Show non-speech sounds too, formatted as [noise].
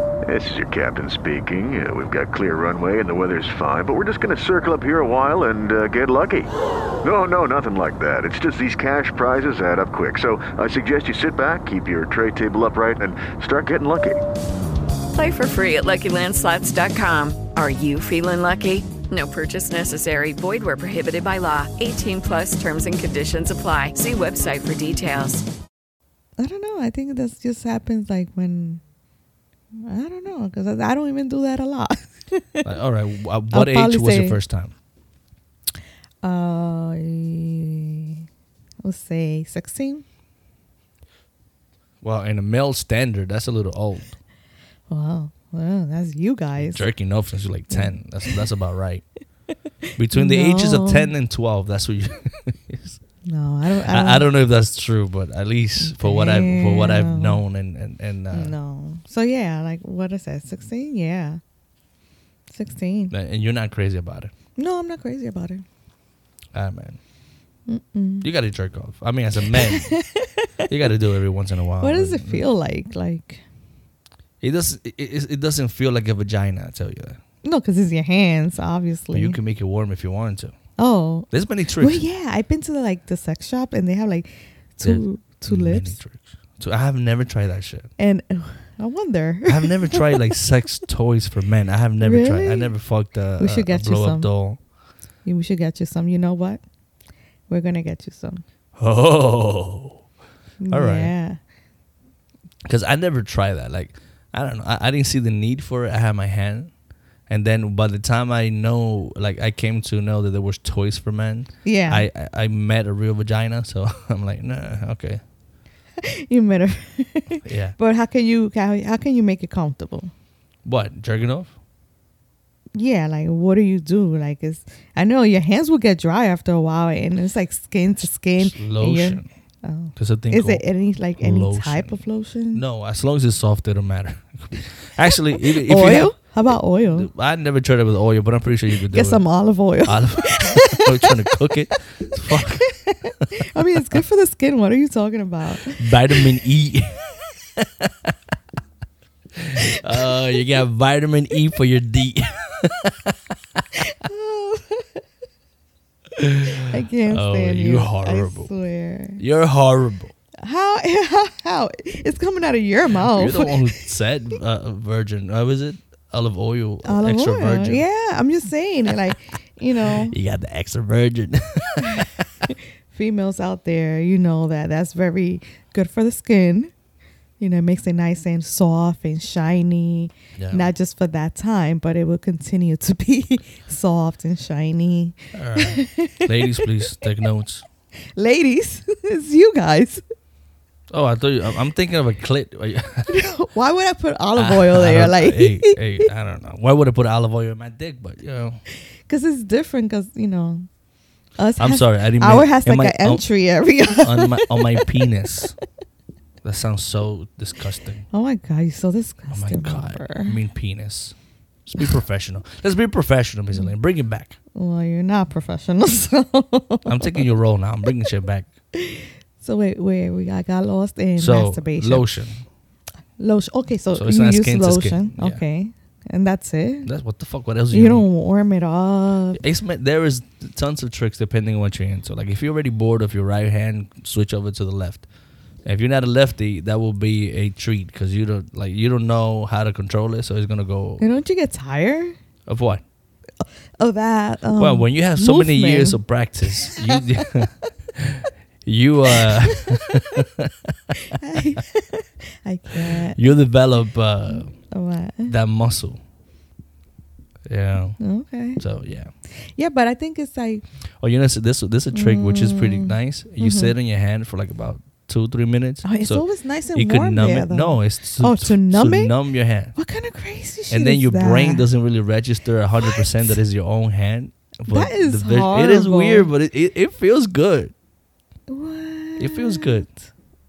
This is your captain speaking. Uh, we've got clear runway and the weather's fine, but we're just going to circle up here a while and uh, get lucky. No, no, nothing like that. It's just these cash prizes add up quick. So I suggest you sit back, keep your tray table upright, and start getting lucky. Play for free at LuckyLandSlots.com. Are you feeling lucky? No purchase necessary. Void where prohibited by law. 18 plus terms and conditions apply. See website for details. I don't know. I think that just happens like when I don't know because I, I don't even do that a lot. [laughs] like, all right. w- At what age probably was your say- first time? Uh, let's say sixteen. Well, in a male standard, that's a little old. Wow. Well, that's you guys. jerking off since you're like 10. That's that's about [laughs] right. Between the ages of No. 10 and 12, that's what you. [laughs] No, I don't. I, I don't know if that's true, but at least for what I have for what I've known and and, and uh, no. So yeah, like what is that? Sixteen? Yeah, sixteen. and you're not crazy about it. No, I'm not crazy about it. Ah man, Mm-mm. you got to jerk off. I mean, as a man, [laughs] you got to do it every once in a while. what does but it feel like? Like It does. It, it, it doesn't feel like a vagina. I tell you that. no, because it's your hands, But obviously. you can make it warm if you wanted to. oh, There's many tricks. well, yeah. I've been to the, like the sex shop, and they have like There's two two many lips, tricks. So I have never tried that shit. and [sighs] I wonder. I've never tried [laughs] like sex toys for men. I have never tried. I Really? never fucked a, We should a- a get you blow up some. doll. Yeah, we should get you some. You know what? We're gonna get you some. Oh, All right. Yeah. [laughs] because I never tried that. Like I don't know. I, I didn't see the need for it. I had my hand, and then by the time I know, like I came to know that there was toys for men. Yeah. I I, I met a real vagina, so [laughs] I'm like, nah, okay. You met her. Yeah. But how can you how, how can you make it comfortable? What jerking off? Yeah, like what do you do? Like it's I know your hands will get dry after a while and it's like skin to skin. Just and you're- Lotion. Oh. There's a thing Is it called any like any lotion. type of lotion? No, as long as it's soft, it don't matter. [laughs] Actually, if, if oil? you have, how about oil? I never tried it with oil, but I'm pretty sure you could do Get it. some olive oil. [laughs] olive. I'm trying to cook it. Fuck. [laughs] I mean, it's good for the skin. What are you talking about? Vitamin [laughs] E. uh, you got vitamin E for your D. [laughs] I can't Oh, stand you you. horrible. I swear. You're horrible. How, how [laughs] how it's coming out of your You're mouth. the one who said uh, virgin. What was it? Olive oil, uh, Olive extra oil. virgin. Yeah, I'm just saying it like, you [laughs] know, You got the extra virgin. [laughs] females out there, you know that that's very good for the skin. You know, it makes it nice and soft and shiny. Yeah. Not just for that time, but it will continue to be [laughs] soft and shiny. All right. Ladies, please take notes. [laughs] Ladies, [laughs] it's you guys. [laughs] Oh, I thought you, I'm I'm thinking of a clit. [laughs] Are you- Why would I put olive I- oil I there? don't- Like, hey, hey, I don't know. Why would I put olive oil in my dick? But you know, because it's different. Because you know, us. I'm has- sorry, I didn't Our mean- has am like an I- oh. entry area. on my on my penis. That sounds so disgusting. [laughs] Oh my god, you're so Oh my disgusting. god! I Robert. mean penis. Let's be professional. Let's be professional, Miss Elaine. Bring it back. Well, you're not professional, [laughs] so. I'm taking your role now. I'm bringing shit back. So wait, wait, we I got lost [laughs] in So masturbation. lotion. Lotion. Okay, so, So it's you not use skin to lotion. skin, yeah. Okay, and that's it. That's what the fuck. What else? you need? don't warm it up. It's, ma- there is tons of tricks depending on what you're into. Like if you're already bored of your right hand, switch over to the left. If you're not a lefty, that will be a treat because you don't like you don't know how to control it, so it's gonna go And don't you get tired of what. of that? Um, well, when you have so many movement? years of practice, you [laughs] you uh I can't. you develop uh, What? that muscle. Yeah. Okay. So yeah. Yeah, but I think it's like Oh, you know, so this this is a trick which is Mm. pretty nice. You sit on your hand for like about two three minutes. Mm-hmm. oh, it's so always nice and you warm could numb there, it. though. No, it's Oh, to numb it? numb your hand, What kind of crazy shit? and then is your brain that? doesn't really register hundred percent that is your own hand. That is It is weird, horrible. but it, it, it feels good. What? It feels good.